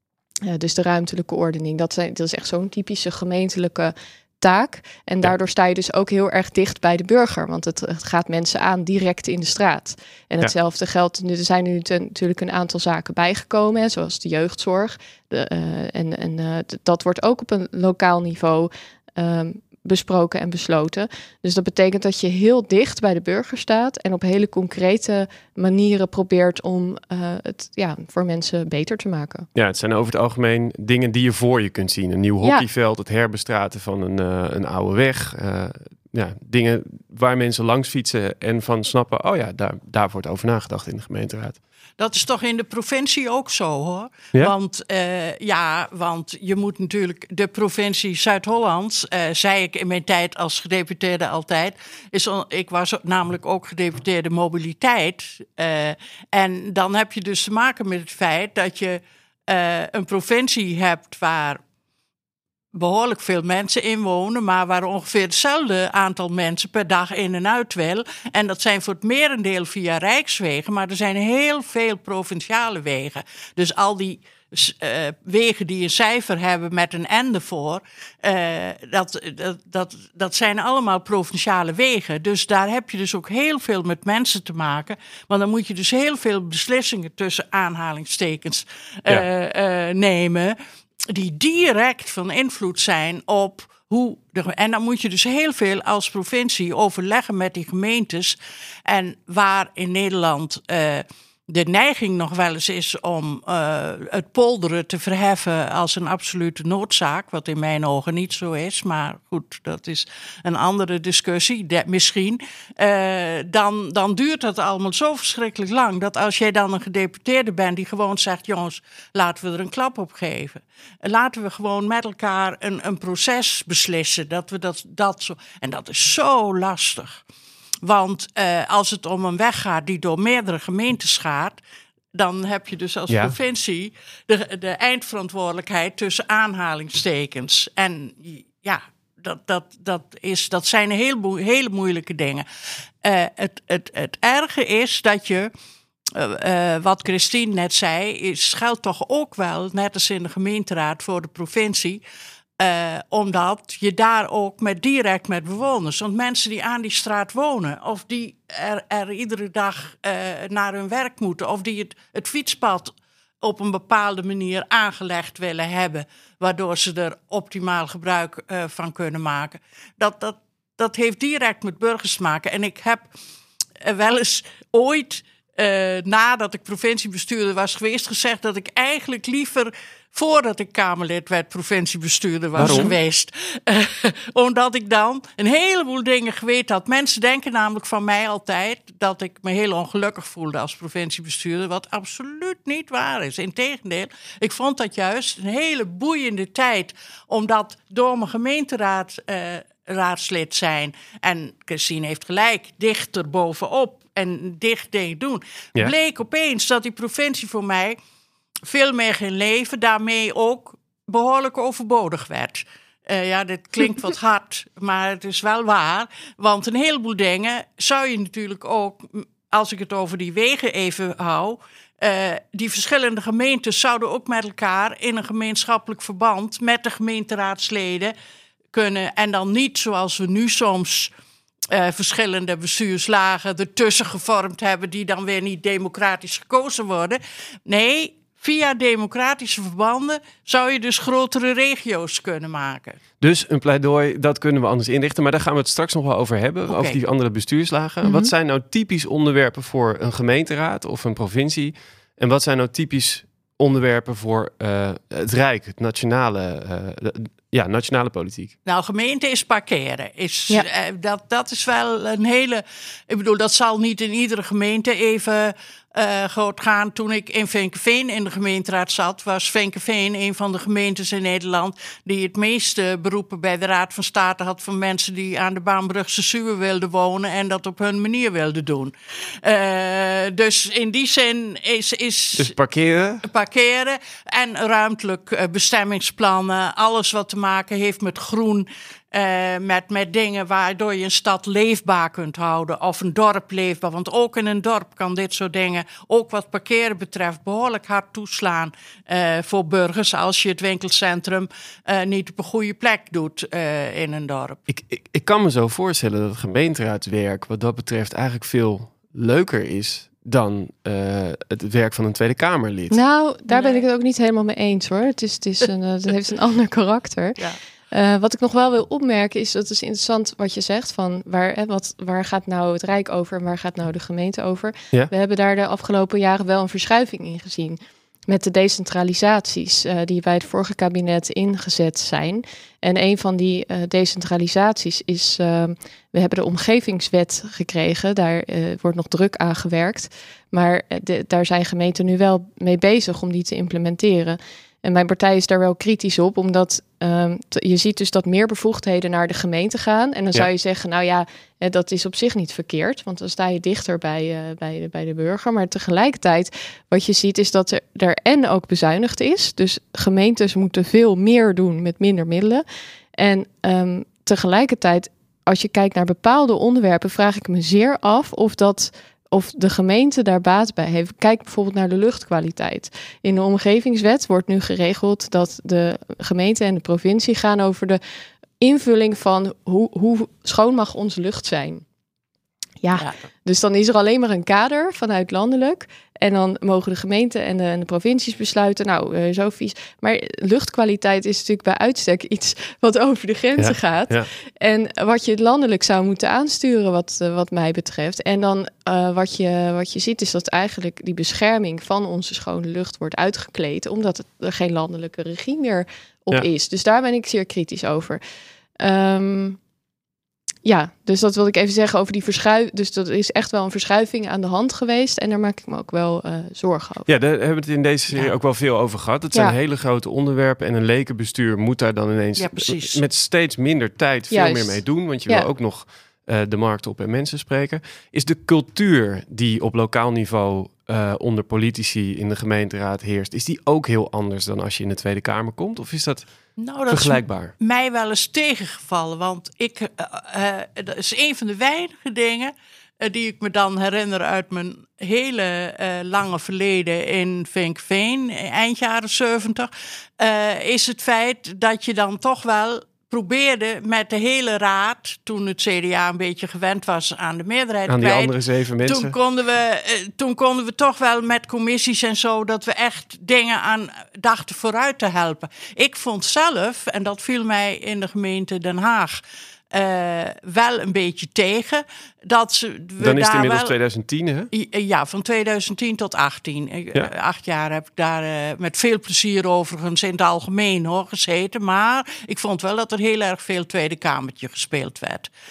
uh, dus de ruimtelijke ordening. Dat, zijn, dat is echt zo'n typische gemeentelijke taak. En daardoor sta je dus ook heel erg dicht bij de burger. Want het, het gaat mensen aan direct in de straat. En hetzelfde ja. geldt, er zijn nu ten, natuurlijk een aantal zaken bijgekomen, hè, zoals de jeugdzorg. De, uh, en en uh, dat wordt ook op een lokaal niveau um, besproken en besloten. Dus dat betekent dat je heel dicht bij de burger staat en op hele concrete manieren probeert om uh, het ja, voor mensen beter te maken. Ja, het zijn over het algemeen dingen die je voor je kunt zien. Een nieuw hockeyveld, ja. het herbestraten van een, uh, een oude weg. Uh, ja, dingen waar mensen langs fietsen en van snappen, oh ja, daar, daar wordt over nagedacht in de gemeenteraad. Dat is toch in de provincie ook zo hoor. Ja? Want, uh, ja, want je moet natuurlijk de provincie Zuid-Holland, uh, zei ik in mijn tijd als gedeputeerde altijd. Is on, ik was namelijk ook gedeputeerde mobiliteit. Uh, en dan heb je dus te maken met het feit dat je een provincie hebt waar behoorlijk veel mensen inwonen, maar waar ongeveer hetzelfde aantal mensen per dag in en uit wil. En dat zijn voor het merendeel via rijkswegen, maar er zijn heel veel provinciale wegen. Dus al die uh, wegen die een cijfer hebben met een N ervoor, uh, dat, dat, dat, dat zijn allemaal provinciale wegen. Dus daar heb je dus ook heel veel met mensen te maken. Want dan moet je dus heel veel beslissingen tussen aanhalingstekens uh, ja. nemen die direct van invloed zijn op hoe. En dan moet je dus heel veel als provincie overleggen met die gemeentes. En waar in Nederland. Uh, de neiging nog wel eens is om uh, het polderen te verheffen als een absolute noodzaak, wat in mijn ogen niet zo is, maar goed, dat is een andere discussie, misschien, uh, dan, dan duurt dat allemaal zo verschrikkelijk lang dat als jij dan een gedeputeerde bent die gewoon zegt, jongens, laten we er een klap op geven. Laten we gewoon met elkaar een, een proces beslissen, dat we dat, dat zo, en dat is zo lastig. Want uh, als het om een weg gaat die door meerdere gemeentes gaat, dan heb je dus als ja. provincie de, de eindverantwoordelijkheid tussen aanhalingstekens. En ja, dat, dat, dat, is, dat zijn heel, hele moeilijke dingen. Uh, het, het, het erge is dat je, uh, wat Christine net zei, is, geldt toch ook wel, net als in de gemeenteraad voor de provincie. Omdat je daar ook met, direct met bewoners, want mensen die aan die straat wonen, of die er, er iedere dag naar hun werk moeten, of die het, fietspad op een bepaalde manier aangelegd willen hebben, waardoor ze er optimaal gebruik uh, van kunnen maken. Dat, dat, dat heeft direct met burgers te maken. En ik heb wel eens ooit, nadat ik provinciebestuurder was geweest, gezegd dat ik eigenlijk liever voordat ik Kamerlid werd, provinciebestuurder was Waarom? geweest. Uh, omdat ik dan een heleboel dingen geweten had. Mensen denken namelijk van mij altijd dat ik me heel ongelukkig voelde als provinciebestuurder, wat absoluut niet waar is. Integendeel, ik vond dat juist een hele boeiende tijd, omdat door mijn gemeenteraad. Uh, raadslid zijn. En Christine heeft gelijk, dichter bovenop en dicht dingen doen. Ja. Bleek opeens dat die provincie voor mij veel meer ging leven, daarmee ook behoorlijk overbodig werd. Uh, ja, dit klinkt wat hard, maar het is wel waar. Want een heleboel dingen zou je natuurlijk ook, als ik het over die wegen even hou. Uh, die verschillende gemeentes zouden ook met elkaar in een gemeenschappelijk verband met de gemeenteraadsleden kunnen. En dan niet zoals we nu soms uh, verschillende bestuurslagen ertussen gevormd hebben, die dan weer niet democratisch gekozen worden. Nee, Via democratische verbanden zou je dus grotere regio's kunnen maken. Dus een pleidooi, dat kunnen we anders inrichten. Maar daar gaan we het straks nog wel over hebben. Okay. Over die andere bestuurslagen. Mm -hmm. Wat zijn nou typisch onderwerpen voor een gemeenteraad of een provincie? En wat zijn nou typisch onderwerpen voor uh, het Rijk, het nationale, uh, ja, nationale politiek? Nou, gemeente is parkeren. Is, ja. uh, dat, dat is wel een hele. Ik bedoel, dat zal niet in iedere gemeente even uh, groot gaan. Toen ik in Venkeveen in de gemeenteraad zat, was Venkeveen een van de gemeentes in Nederland die het meeste beroepen bij de Raad van State had van mensen die aan de Baanbrugse Suwe wilden wonen en dat op hun manier wilden doen. Uh, dus in die zin is. is dus parkeren? Parkeren en ruimtelijk uh, bestemmingsplannen, alles wat te maken heeft met groen. Uh, met, met dingen waardoor je een stad leefbaar kunt houden of een dorp leefbaar. Want ook in een dorp kan dit soort dingen, ook wat parkeren betreft, behoorlijk hard toeslaan uh, voor burgers als je het winkelcentrum uh, niet op een goede plek doet in een dorp. Ik, ik, ik kan me zo voorstellen dat het gemeenteraadswerk wat dat betreft eigenlijk veel leuker is dan uh, het werk van een Tweede Kamerlid. Nou, daar nee. ben ik het ook niet helemaal mee eens hoor. Het, is, het, is een, het heeft een ander karakter. Ja. Uh, wat ik nog wel wil opmerken is, dat is interessant wat je zegt, van waar, hè, wat, waar gaat nou het Rijk over en waar gaat nou de gemeente over? Ja. We hebben daar de afgelopen jaren wel een verschuiving in gezien. Met de decentralisaties uh, die bij het vorige kabinet ingezet zijn. En een van die uh, decentralisaties is, we hebben de omgevingswet gekregen. Daar wordt nog druk aan gewerkt. Maar de, daar zijn gemeenten nu wel mee bezig om die te implementeren. En mijn partij is daar wel kritisch op, omdat um, je ziet dus dat meer bevoegdheden naar de gemeente gaan. En dan ja. zou je zeggen, nou ja, dat is op zich niet verkeerd, want dan sta je dichter bij, uh, bij, de, bij de burger. Maar tegelijkertijd, wat je ziet, is dat er, er en ook bezuinigd is. Dus gemeentes moeten veel meer doen met minder middelen. En um, tegelijkertijd, als je kijkt naar bepaalde onderwerpen, vraag ik me zeer af of dat of de gemeente daar baat bij heeft. Kijk bijvoorbeeld naar de luchtkwaliteit. In de omgevingswet wordt nu geregeld dat de gemeente en de provincie gaan over de invulling van hoe, hoe schoon mag onze lucht zijn. Ja, ja, dus dan is er alleen maar een kader vanuit landelijk. En dan mogen de gemeenten en de, en de provincies besluiten, nou, uh, zo vies. Maar luchtkwaliteit is natuurlijk bij uitstek iets wat over de grenzen ja, gaat. Ja. En wat je landelijk zou moeten aansturen, wat, uh, wat mij betreft. En dan uh, wat, je, wat je ziet, is dat eigenlijk die bescherming van onze schone lucht wordt uitgekleed, omdat er geen landelijke regie meer op is. Dus daar ben ik zeer kritisch over. Um, ja, dus dat wilde ik even zeggen over die verschuiving. Dus dat is echt wel een verschuiving aan de hand geweest. En daar maak ik me ook wel uh, zorgen over. Ja, daar hebben we het in deze serie ja. ook wel veel over gehad. Het zijn hele grote onderwerpen. En een lekenbestuur moet daar dan ineens ja, met steeds minder tijd veel Juist. meer mee doen. Want je wil ook nog uh, de markt op en mensen spreken. Is de cultuur die op lokaal niveau uh, onder politici in de gemeenteraad heerst, is die ook heel anders dan als je in de Tweede Kamer komt? Of is dat Nou, dat vergelijkbaar? is mij wel eens tegengevallen. Want ik, uh, dat is een van de weinige dingen die ik me dan herinner uit mijn hele lange verleden in Vinkveen, eind jaren 70, is het feit dat je dan toch wel probeerde met de hele raad, toen het CDA een beetje gewend was aan de meerderheid. Aan die andere zeven mensen. Toen konden, we, eh, toen konden we toch wel met commissies en zo, dat we echt dingen aan dachten vooruit te helpen. Ik vond zelf, en dat viel mij in de gemeente Den Haag uh, wel een beetje tegen. Dat ze, we Dan is het inmiddels 2010, hè? Ja, van 2010 tot 18. Ja. Acht jaar heb ik daar uh, met veel plezier overigens in het algemeen hoor, gezeten. Maar ik vond wel dat er heel erg veel Tweede Kamertje gespeeld werd.